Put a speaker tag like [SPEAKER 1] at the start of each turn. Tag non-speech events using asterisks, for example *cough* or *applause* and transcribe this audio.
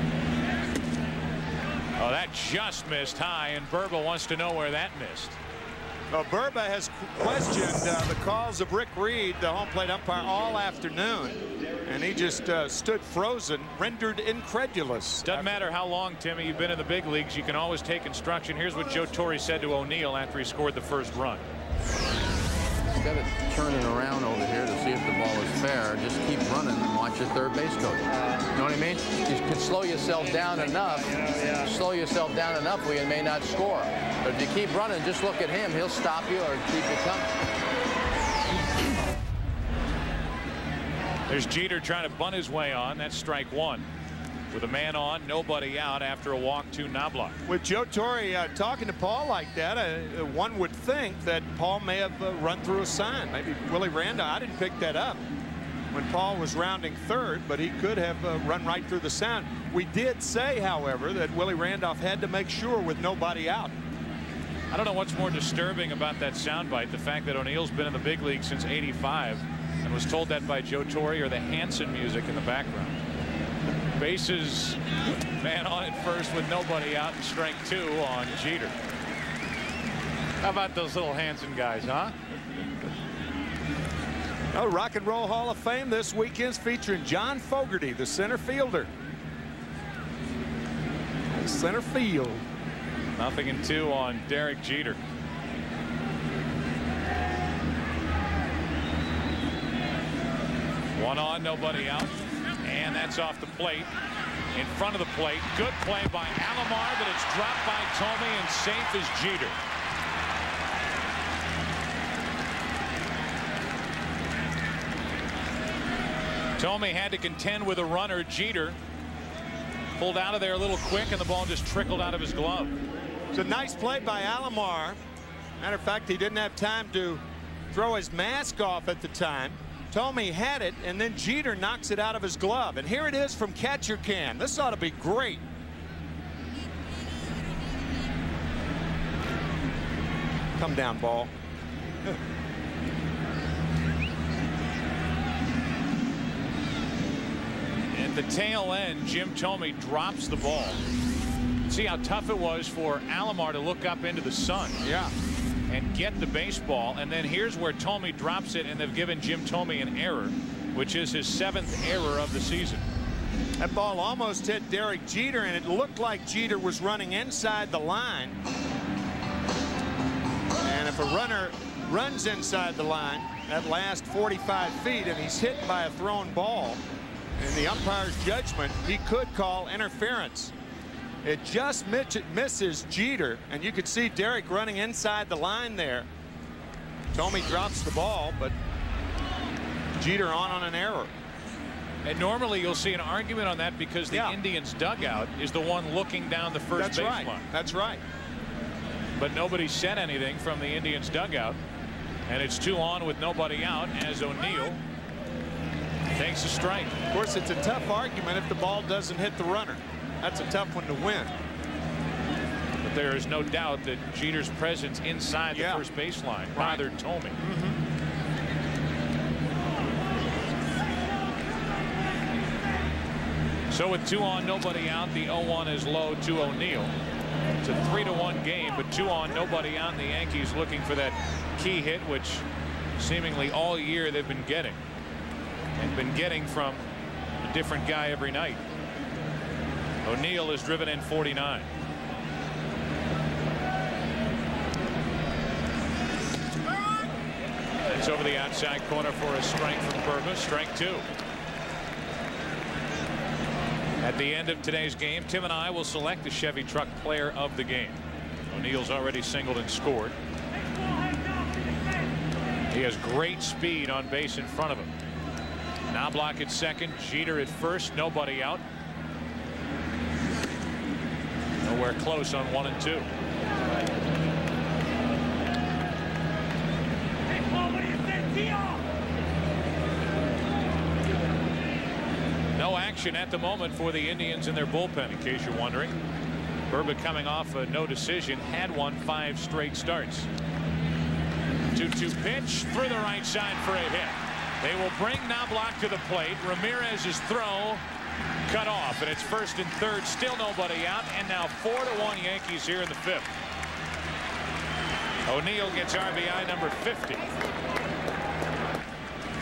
[SPEAKER 1] Oh, that just missed high, and Burba wants to know where that missed.
[SPEAKER 2] Well, Burba has questioned uh, the calls of Rick Reed, the home plate umpire, all afternoon. And he just uh, stood frozen, rendered incredulous.
[SPEAKER 1] Doesn't matter how long, Timmy, you've been in the big leagues. You can always take instruction. Here's what Joe Torre said to O'Neill after he scored the first run.
[SPEAKER 3] Instead of turning around over here to see if the ball is fair, just keep running and watch your third base coach. You know what I mean? You can slow yourself down enough, slow yourself down enough where you may not score. But if you keep running, just look at him. He'll stop you or keep you coming.
[SPEAKER 1] There's Jeter trying to bunt his way on. That's strike one. With a man on, nobody out after a walk to Knoblauch.
[SPEAKER 2] With Joe Torre uh, talking to Paul like that, uh, one would think that Paul may have uh, run through a sign. Maybe Willie Randolph. I didn't pick that up when Paul was rounding third, but he could have uh, run right through the sign. We did say, however, that Willie Randolph had to make sure with nobody out.
[SPEAKER 1] I don't know what's more disturbing about that soundbite, the fact that O'Neill's been in the big league since 85 and was told that by Joe Torre or the Hanson music in the background. Bases man on at first with nobody out and strike two on Jeter. How about those little Hanson guys, huh?
[SPEAKER 2] Oh, Rock and Roll Hall of Fame this weekend's featuring John Fogerty, the center fielder. Center field.
[SPEAKER 1] Nothing in two on Derek Jeter. One on, nobody out. And that's off the plate. In front of the plate. Good play by Alomar, but it's dropped by Thome and safe is Jeter. Thome had to contend with a runner. Jeter pulled out of there a little quick, and the ball just trickled out of his glove.
[SPEAKER 2] It's a nice play by Alomar. Matter of fact, he didn't have time to throw his mask off at the time. Thome had it, and then Jeter knocks it out of his glove. And here it is from catcher cam. This ought to be great. Come down, ball. *laughs*
[SPEAKER 1] At the tail end, Jim Thome drops the ball. See how tough it was for Alomar to look up into the sun.
[SPEAKER 2] Yeah.
[SPEAKER 1] And get the baseball. And then here's where Thome drops it, and they've given Jim Thome an error, which is his seventh error of the season.
[SPEAKER 2] That ball almost hit Derek Jeter, and it looked like Jeter was running inside the line. And if a runner runs inside the line at last 45 feet and he's hit by a thrown ball, in the umpire's judgment, he could call interference. It just misses Jeter, and you could see Derek running inside the line there. Thome drops the ball, but Jeter on on an error.
[SPEAKER 1] And normally you'll see an argument on that because the
[SPEAKER 2] Yeah.
[SPEAKER 1] Indians dugout is the one looking down the first
[SPEAKER 2] That's
[SPEAKER 1] baseline.
[SPEAKER 2] right. That's right.
[SPEAKER 1] But nobody said anything from the Indians dugout. And it's two on with nobody out as O'Neill takes a strike.
[SPEAKER 2] Of course, it's a tough argument if the ball doesn't hit the runner. That's a tough one to win.
[SPEAKER 1] But there is no doubt that Jeter's presence inside
[SPEAKER 2] Yeah.
[SPEAKER 1] the first baseline bothered Thome. Mm-hmm. So with two on, nobody out, the 0-1 is low to O'Neill. It's a three to one game, but two on, nobody out. And the Yankees looking for that key hit, which seemingly all year they've been getting and been getting from a different guy every night. O'Neill has driven in 49. It's over the outside corner for a strike from Burba. Strike two. At the end of today's game, Tim and I will select the Chevy Truck Player of the Game. O'Neill's already singled and scored. He has great speed on base in front of him. Knoblauch at second, Jeter at first, nobody out. Nowhere close on one and two. No action at the moment for the Indians in their bullpen, in case you're wondering. Burba coming off a no decision, had won five straight starts. 2-2 pitch through the right side for a hit. They will bring Knoblauch to the plate. Ramirez's throw cut off, and it's first and third, still nobody out, and now four to one Yankees here in the fifth. O'Neill gets RBI number 50.